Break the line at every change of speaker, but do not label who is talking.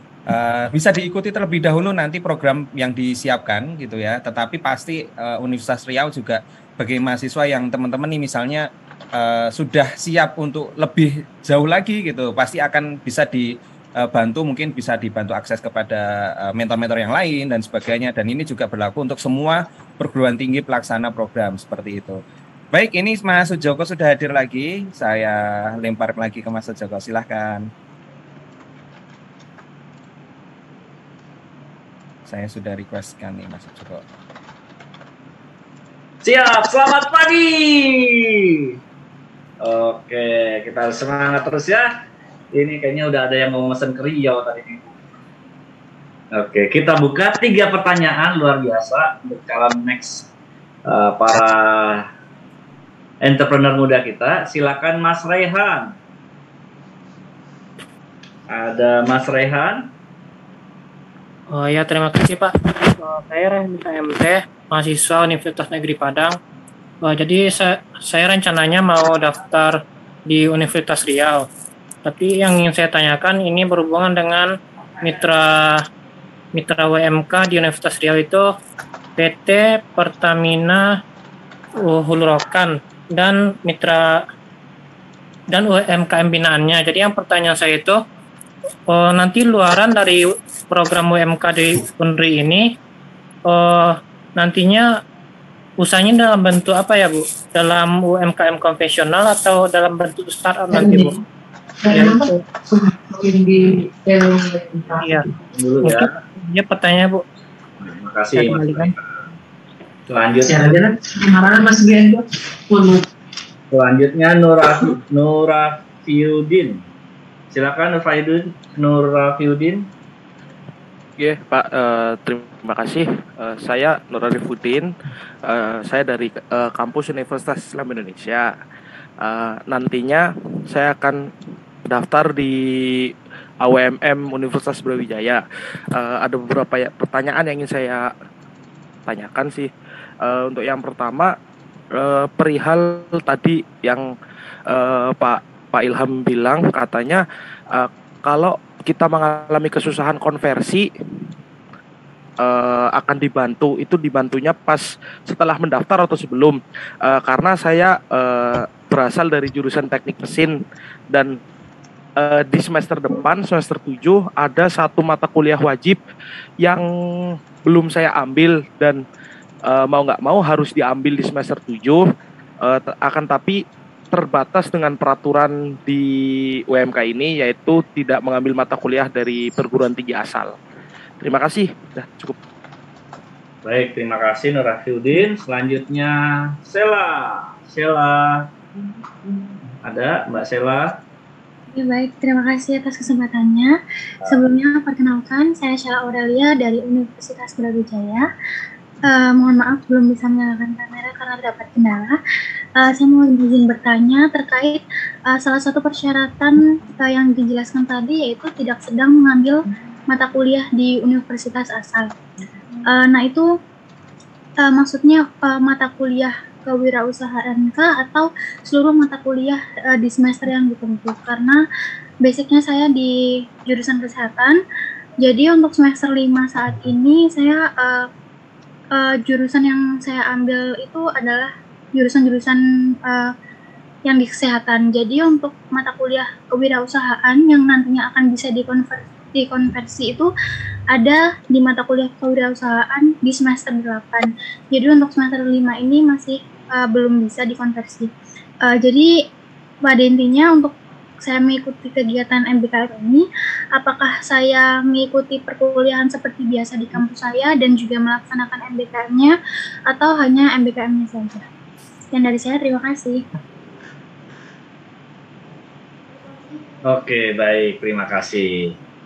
uh, bisa diikuti terlebih dahulu nanti program yang disiapkan gitu ya. Tetapi pasti uh, Universitas Riau juga bagi mahasiswa yang teman-teman nih misalnya uh, sudah siap untuk lebih jauh lagi gitu, pasti akan bisa dibantu mungkin bisa dibantu akses kepada mentor-mentor yang lain dan sebagainya. Dan ini juga berlaku untuk semua perguruan tinggi pelaksana program seperti itu. Baik, ini Mas Sujoko sudah hadir lagi. Saya lempar lagi ke Mas Sujoko. Silahkan. Saya sudah requestkan nih Mas Sujoko.
Siap, selamat pagi. Oke, kita semangat terus ya. Ini kayaknya udah ada yang mau mesen ke Riau tadi. Oke, kita buka tiga pertanyaan luar biasa untuk calon next uh, para entrepreneur muda kita. Silakan Mas Rehan. Ada Mas Rehan.
Oh ya terima kasih Pak. Uh, saya Rehan MT, mahasiswa Universitas Negeri Padang. Uh, jadi saya, saya rencananya mau daftar di Universitas Riau. Tapi yang ingin saya tanyakan ini berhubungan dengan mitra mitra WMK di Universitas Riau itu PT Pertamina Hulu Rokan dan mitra dan UMKM binaannya. Jadi yang pertanyaan saya itu uh, nanti luaran dari program UMK di Unri ini uh, nantinya usahanya dalam bentuk apa ya Bu? Dalam UMKM konvensional atau dalam bentuk startup nanti Bu? Ya. Iya. Dulu ya. Ya pertanyaan Bu.
Terima kasih.
Selanjutnya. Mas
Selanjutnya Nurafi, Nurafiudin. Silakan Nurafiudin. Nurafiudin.
Oke, Pak. Uh, terima kasih. Uh, saya Nurafiudin. Uh, saya dari uh, kampus Universitas Islam Indonesia. Uh, nantinya saya akan daftar di AWMM Universitas Brawijaya. Uh, ada beberapa ya, pertanyaan yang ingin saya tanyakan sih. Uh, untuk yang pertama uh, perihal tadi yang uh, Pak Pak Ilham bilang katanya uh, kalau kita mengalami kesusahan konversi uh, akan dibantu. Itu dibantunya pas setelah mendaftar atau sebelum. Uh, karena saya uh, berasal dari jurusan teknik mesin dan uh, di semester depan semester 7 ada satu mata kuliah wajib yang belum saya ambil dan uh, mau nggak mau harus diambil di semester 7 uh, akan tapi terbatas dengan peraturan di UMK ini yaitu tidak mengambil mata kuliah dari perguruan tinggi asal. Terima kasih, sudah cukup.
Baik, terima kasih Nur Rafiuddin. Selanjutnya Sela. Sela. Ada Mbak Sela?
Ya, baik, terima kasih atas kesempatannya. Sebelumnya perkenalkan, saya Sheila Aurelia dari Universitas Brawijaya. Uh, mohon maaf belum bisa menyalakan kamera karena terdapat kendala. Uh, saya mau izin bertanya terkait uh, salah satu persyaratan uh, yang dijelaskan tadi yaitu tidak sedang mengambil mata kuliah di universitas asal. Uh, nah itu uh, maksudnya uh, mata kuliah kewirausahaan kah atau seluruh mata kuliah uh, di semester yang ditempuh? Karena basicnya saya di jurusan kesehatan. Jadi untuk semester 5 saat ini saya uh, uh, jurusan yang saya ambil itu adalah jurusan-jurusan uh, yang di kesehatan. Jadi untuk mata kuliah kewirausahaan yang nantinya akan bisa dikonversi, dikonversi itu ada di mata kuliah kewirausahaan di semester 8. Jadi untuk semester 5 ini masih uh, belum bisa dikonversi. Uh, jadi pada intinya untuk saya mengikuti kegiatan MBKM ini, apakah saya mengikuti perkuliahan seperti biasa di kampus saya dan juga melaksanakan MBKM-nya atau hanya MBKM-nya saja? Yang dari saya terima kasih.
Oke, baik, terima kasih.